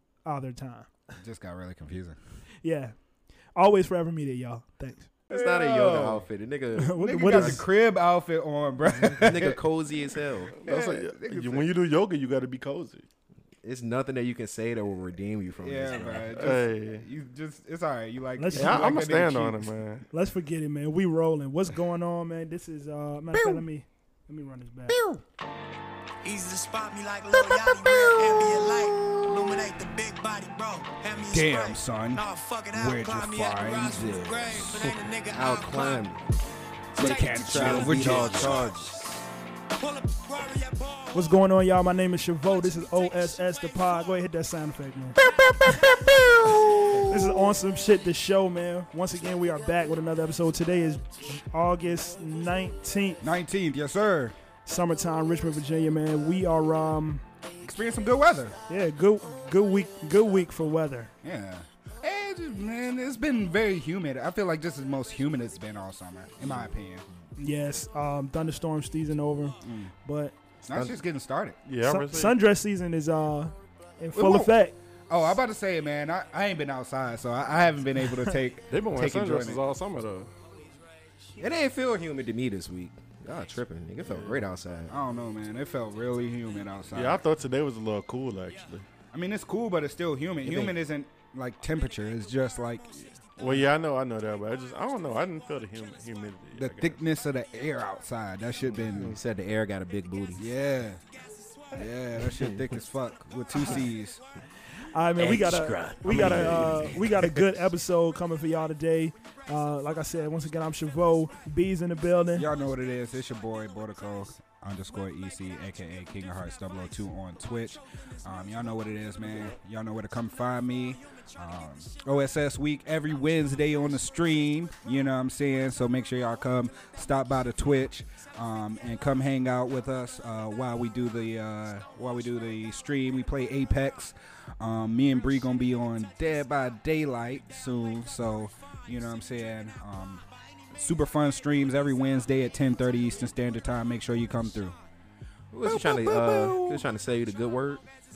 other time. Just got really confusing. Yeah. Always forever media, y'all. Thanks. It's not a yoga outfit. The nigga, What- Nigga what got is- the crib outfit on, bro. nigga cozy as hell. That's Yeah, like, nigga you- said- when you do yoga, you got to be cozy. It's nothing that you can say that will redeem you from yeah, this. bro. Just, Hey. You just, it's all right. You like, Let's- you Yeah, I, like am gonna that nigga stand cute. on it, man. Let's forget it, man. We rolling. What's going on, man? This is uh matter of fact, let me let me run this back. Easy to spot me like Lil Yachty, real ambient light. Illuminate the big body, bro. Hand me a Damn, spray. son. Nah, fuck it, I'll Where'd you climb me at the find rise from the this? grave. But ain't a nigga I'll climb it. Take can't Try it to to Chill, church. we're beat all chill. charges. Pull up Ferrari at bar. What's going on, y'all? My name is Chavo. This is OSS the pod. Go ahead, hit that sound effect, man. This is on some shit the show, man. Once again, we are back with another episode. Today is J- August 19th, 19th, yes, sir. summertime, Richmond, Virginia, man. We are um Experience some good weather. yeah, good good week good week for weather. Yeah. Hey, just, man, it's been very humid. I feel like this is the most humid it's been all summer, in my opinion. Yes, um thunderstorm season over. But That's just getting started. Yeah, Sun, I'm sundress season is uh in full won't- effect. Oh, I'm about to say, man, I, I ain't been outside, so I, I haven't been able to take They've been wearing take enjoyment. sundresses all summer though. It ain't feel humid to me this week. Y'all tripping. Nigga It felt great outside. I don't know, man. It felt really humid outside. Yeah, I thought today was a little cool actually. I mean, it's cool, but it's still humid. It Humid ain't- isn't like temperature. It's just like Well, yeah, I know, I know that, but I just, I don't know, I didn't feel the hum- humidity. the I guess. thickness of the air outside. That shit He been said the air got a big booty. yeah, yeah. That shit thick as fuck with two C's. I mean, we got a we got a uh, we got a good episode coming for y'all today. Uh, like I said, once again, I'm Chavo. B's in the building. Y'all know what it is. It's your boy Bordico underscore E EC, aka King of Hearts 002 on Twitch. Um, y'all know what it is, man. Y'all know where to come find me. Um, OSS week every Wednesday on the stream. You know what I'm saying? So make sure y'all come stop by the Twitch um, and come hang out with us uh, while we do the uh, while we do the stream. We play Apex. Um, me and Bree gonna be on Dead by Daylight soon. So you know what I'm saying? Um, Super fun streams every Wednesday at 10:30 Eastern Standard Time. Make sure you come through. Was he trying to uh, he was trying to sell you the good word?